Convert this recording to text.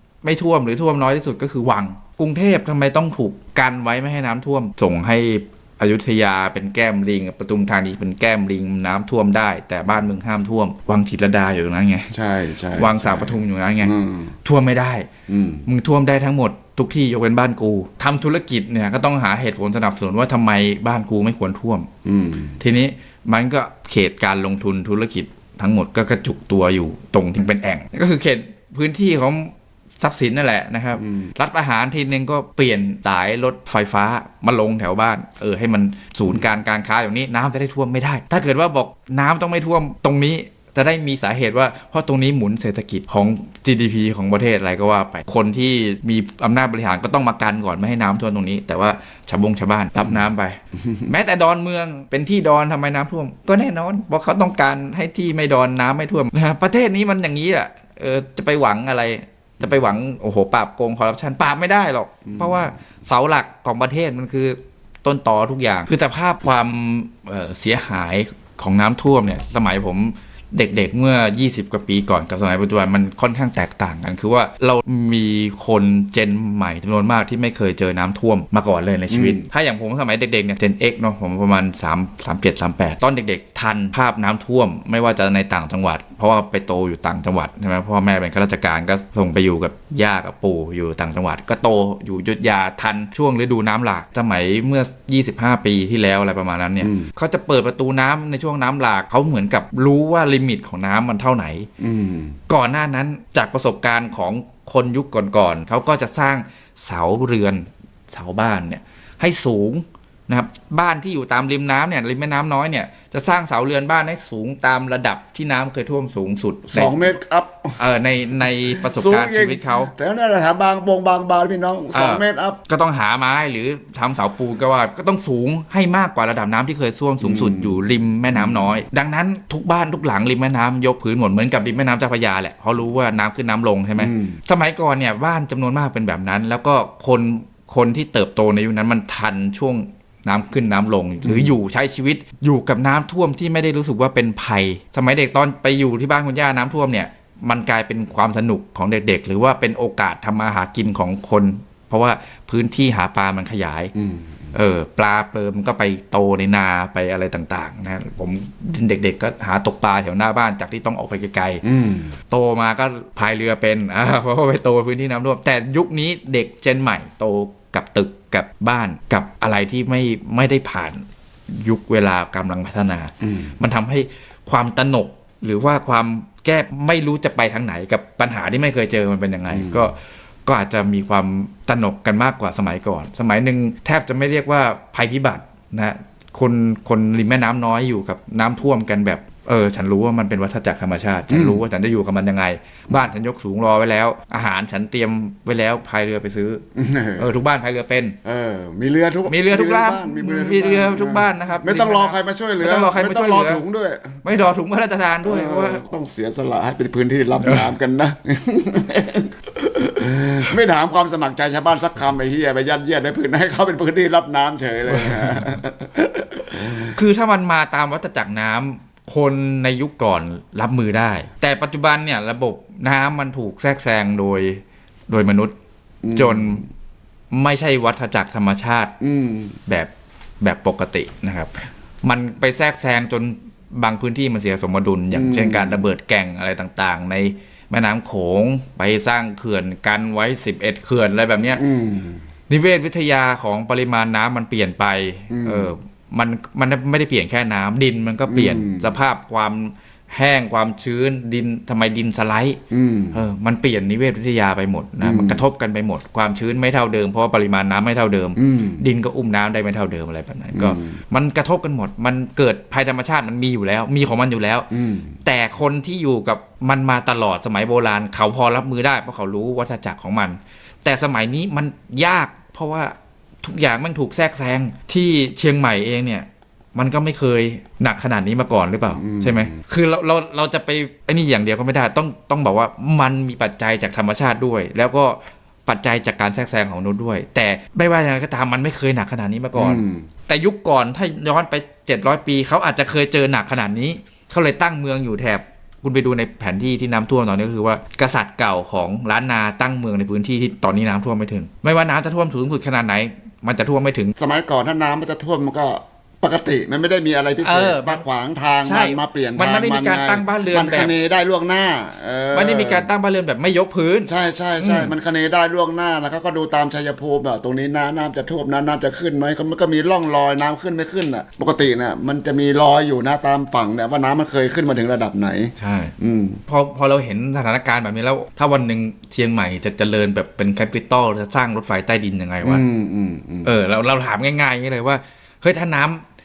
ไม่ท่วมหรือท่วมน้อยที่สุดก็คือวัง กรุงเทพทำไมต้องถูกกันไว้ไม่ให้น้ำท่วม ส่งให้อยุธยาเป็นแก้มลิงปทุมธานีเป็นแก้มลิงน้ำท่วมได้ แต่บ้านเมืองห้ามท่วม วังจิตรดาอยู่ตรงนั้นไงใช่ใช่วังสามปทุมอยู่ตรงนั้นไงอืมท่วมไม่ได้อืมมึงท่วมได้ทั้งหมดทุกที่ยกเว้นบ้านกูทำธุรกิจเนี่ยก็ต้องหาเหตุผลสนับสนุนว่าทำไมบ้านกูไม่ควรท่วม อืมทีนี้มันก็เขตการลงทุนธุรกิจทั้งหมดก็กระจุกตัวอยู่ตรงที่เป็นแอ่งก็คือเขตพื้นที่ของ ทรัพย์สินนั่นแหละนะครับอืมรัฐประหารทีนึงก็เปลี่ยนสายรถไฟฟ้ามาลงแถวบ้าน เออให้มันศูนย์การการค้าอย่างนี้น้ำจะได้ท่วมไม่ได้ ถ้าเกิดว่าบอกน้ำต้องไม่ท่วมตรงนี้จะได้มีสาเหตุว่าเพราะตรงนี้หมุนเศรษฐกิจของ GDP ของประเทศอะไรก็ว่าไป คนที่มีอำนาจบริหารก็ต้องมากันก่อนไม่ให้น้ำท่วมตรงนี้ แต่ว่าชาวบงชาวบ้านรับน้ำไป แม้แต่ดอนเมืองเป็นที่ดอนทำไมน้ำท่วม ก็แน่นอนเพราะเขาต้องการให้ที่ไม่ดอนน้ำไม่ท่วมนะฮะประเทศนี้มันอย่างนี้แหละเออจะไปหวังอะไร จะไปหวังโอ้โหปราบโกงคอร์รัปชันปราบไม่ได้หรอก เพราะว่าเสาหลักของประเทศมันคือต้นตอทุกอย่าง คือแต่ภาพความเอ่อเสียหายของน้ำท่วมเนี่ย สมัยผมเด็กๆเมื่อ 20 กว่าปีก่อนกับสมัยปัจจุบันมันค่อนข้างแตกต่างกัน คือว่าเรามีคนเจนใหม่จำนวนมากที่ไม่เคยเจอน้ำท่วมมาก่อนเลยในชีวิต ถ้าอย่างผมสมัยเด็กๆเนี่ยเจน X เนาะผมประมาณ 3 3 7 3 8 ตอนเด็กๆ ทันภาพน้ำท่วม ไม่ว่าจะในต่างจังหวัดเพราะว่าไปโตอยู่ต่างจังหวัดใช่ไหมพ่อแม่เป็นข้าราชการก็ส่งไปอยู่กับย่ากับปู่อยู่ต่างจังหวัด ก็โตอยู่อยุธยาทันช่วงฤดูน้ำหลากสมัยเมื่อ 25 ปีที่แล้วอะไรประมาณนั้นเนี่ยอืมเขาจะเปิดประตูน้ำในช่วงน้ำหลากเขาเหมือนกับรู้ว่าลิมิตของน้ำมันเท่าไหนอืมก่อนหน้านั้นจากประสบการณ์ของคนยุคก่อนๆเขาก็จะสร้างเสาเรือนเสาบ้านเนี่ยให้สูง นะครับบ้านที่อยู่ตามริมน้ำเนี่ยริมแม่น้ำน้อยเนี่ยจะสร้างเสาเรือนบ้านให้สูงตามระดับที่น้ำเคยท่วมสูงสุดสองเมตรอัพ เออในในประสบการณ์ชีวิตเขาแต่นั่นแหละถามบางบงบางบานพี่น้องสองอ่าเมตรอัพ ก็ต้องหาไม้หรือทำเสาปูนก็ว่าก็ต้องสูงให้มากกว่าระดับน้ำที่เคยท่วมสูงสุดอยู่ริมแม่น้ำน้อย ดังนั้นทุกบ้านทุกหลังริมแม่น้ำยกพื้นหมดเหมือนกับริมแม่น้ำเจ้าพระยาแหละเพราะรู้ว่าน้ำขึ้นน้ำลงใช่ไหมอืม สมัยก่อนเนี่ยบ้านจำนวนมากเป็นแบบนั้น แล้วก็คนคนที่เติบโตในยุคนั้นมันทันช่วง น้ำขึ้นน้ำลง หรืออยู่ใช้ชีวิตอยู่กับน้ำท่วมที่ไม่ได้รู้สึกว่าเป็นภัย สมัยเด็กตอนไปอยู่ที่บ้านคุณย่าน้ำท่วมเนี่ยมันกลายเป็นความสนุกของเด็กๆ หรือว่าเป็นโอกาสทำมาหากินของคน เพราะว่าพื้นที่หาปลามันขยายอืมเออปลาเปิมนก็ไปโตในนาไปอะไรต่างๆนะผมเด็กๆก็หาตกปลาแถวหน้าบ้านจากที่ต้องออกไปไกลๆอืมโตมาก็พายเรือเป็นอ่าเพราะว่าไปโตพื้นที่น้ำท่วมแต่ยุคนี้เด็กเจนใหม่โต กับตึกกับบ้านกับอะไรที่ไม่ไม่ได้ผ่านยุคเวลากำลังพัฒนาอืมมันทำให้ความตระหนกหรือว่าความแก้ไม่รู้จะไปทางไหนกับปัญหาที่ไม่เคยเจอมันเป็นยังไง ก็ก็อาจจะมีความตระหนกกันมากกว่าสมัยก่อน สมัยหนึ่งแทบจะไม่เรียกว่าภัยพิบัตินะคนคนริมแม่น้ำน้อยอยู่กับน้ำท่วมกันแบบ เออฉันรู้ว่ามันเป็นวัฏจักรธรรมชาติ ฉันรู้ว่าฉันจะอยู่กับมันยังไง บ้านฉันยกสูงรอไว้แล้ว อาหารฉันเตรียมไว้แล้วพายเรือไปซื้อเออทุกบ้านพายเรือเป็นเออมีเรือทุกมีเรือทุกบ้านมีมีเรือทุกบ้านนะครับ ไม่ต้องรอใครมาช่วยเหลือไม่ต้องรอใครมาช่วยเหลือไม่ต้องรอถุงด้วย ไม่รอถุงพระราชทานด้วยเพราะว่าเออต้องเสียสละให้เป็นพื้นที่รับน้ำกันนะไม่ถามความสมัครใจชาวบ้านสักคำไอ้เฮียไปยัดเยียดในพื้นให้เขาเป็นพื้นที่รับน้ำเฉยเลยนะคือถ้ามันมาตามวัฏจักรน้ำ คนในยุคก่อนรับมือได้ แต่ปัจจุบันเนี่ยระบบน้ำมันถูกแทรกแซงโดยโดยมนุษย์ จนไม่ใช่วัฏจักรธรรมชาติอืมแบบแบบปกตินะครับ มันไปแทรกแซงจนบางพื้นที่มันเสียสมดุล อย่างเช่นการระเบิดแก่งอะไรต่างๆ ในแม่น้ำโขงไปสร้างเขื่อนกันไว้11เขื่อนอะไรแบบเนี้ยอืมนิเวศวิทยาของปริมาณน้ำมันเปลี่ยนไป เออ มันมันไม่ได้เปลี่ยนแค่น้ำดินมันก็เปลี่ยนอืมสภาพความแห้งความชื้นดินทำไมดินสไลด์อืมเออมันเปลี่ยนนิเวศวิทยาไปหมดนะอืมมันกระทบกันไปหมด ความชื้นไม่เท่าเดิมเพราะว่าปริมาณน้ำไม่เท่าเดิมอืมดินก็อุ้มน้ำได้ไม่เท่าเดิมอะไรแบบนั้นก็อืมมันกระทบกันหมด มันเกิดภัยธรรมชาติมันมีอยู่แล้ว มีของมันอยู่แล้วอืมแต่คนที่อยู่กับมันมาตลอดสมัยโบราณ เขาพอรับมือได้เพราะเขารู้วัฏจักรของมัน แต่สมัยนี้มันยากเพราะว่า ทุกอย่างมันถูกแทรกแซงที่เชียงใหม่เองเนี่ย มันก็ไม่เคยหนักขนาดนี้มาก่อนหรือเปล่า ใช่ไหมคือเราเราเราจะไปไอ้นี่อย่างเดียวก็ไม่ได้ ต้องต้องบอกว่ามันมีปัจจัยจากธรรมชาติด้วย แล้วก็ปัจจัยจากการแทรกแซงของมนุษย์ด้วย แต่ไม่ว่าอย่างไรก็ตามมันไม่เคยหนักขนาดนี้มาก่อนอืมแต่ยุคก่อนถ้าย้อนไป 700 ปีเขาอาจจะเคยเจอหนักขนาดนี้เขาเลยตั้งเมืองอยู่แถบคุณไปดูในแผนที่ที่น้ำท่วมตอนนี้ก็คือว่ากษัตริย์เก่าของล้านนาตั้งเมืองในพื้นที่ที่ตอนนี้น้ำท่วมไม่ถึง ไม่ว่าน้ำจะท่วมสูงสุดขนาดไหน มันจะท่วมไม่ถึง สมัยก่อนถ้าน้ำมันจะท่วมมันก็ ปกติมันไม่ได้มีอะไรพิเศเอษอมาขวางทางใช่มันมาเปลี่ยนมันทางไม่ได้มีการงตั้งบ้านเรือนมันแบบ คะเนได้ล่วงหน้าเออ ไม่ได้มีการตั้งบ้านเรือนแบบไม่ยกพื้น ใช่ใช่ใช่อืมมันคะเนได้ล่วงหน้านะครับก็ดูตามชัยภูมิอะตรงนี้น้ำน้ำจะท่วมน้ำน้ำจะขึ้นไหมก็มันก็มีร่องรอยน้ำขึ้นไม่ขึ้นอะ ปกติเนี่ยมันจะมีรอยอยู่นะตามฝั่งเนี่ยว่าน้ำมันเคยขึ้นมาถึงระดับไหน ใช่ อืม พอพอเราเห็นสถานการณ์แบบนี้แล้ว ถ้าวันหนึ่งเชียงใหม่จะเจริญแบบเป็นแคปิตอลจะสร้างรถไฟใต้ดินยังไงวะ อืมอืมอืมเออเราเราถามง่ายๆอย่างนี้เลยว่า เฮ้ย ถ้าน้ำ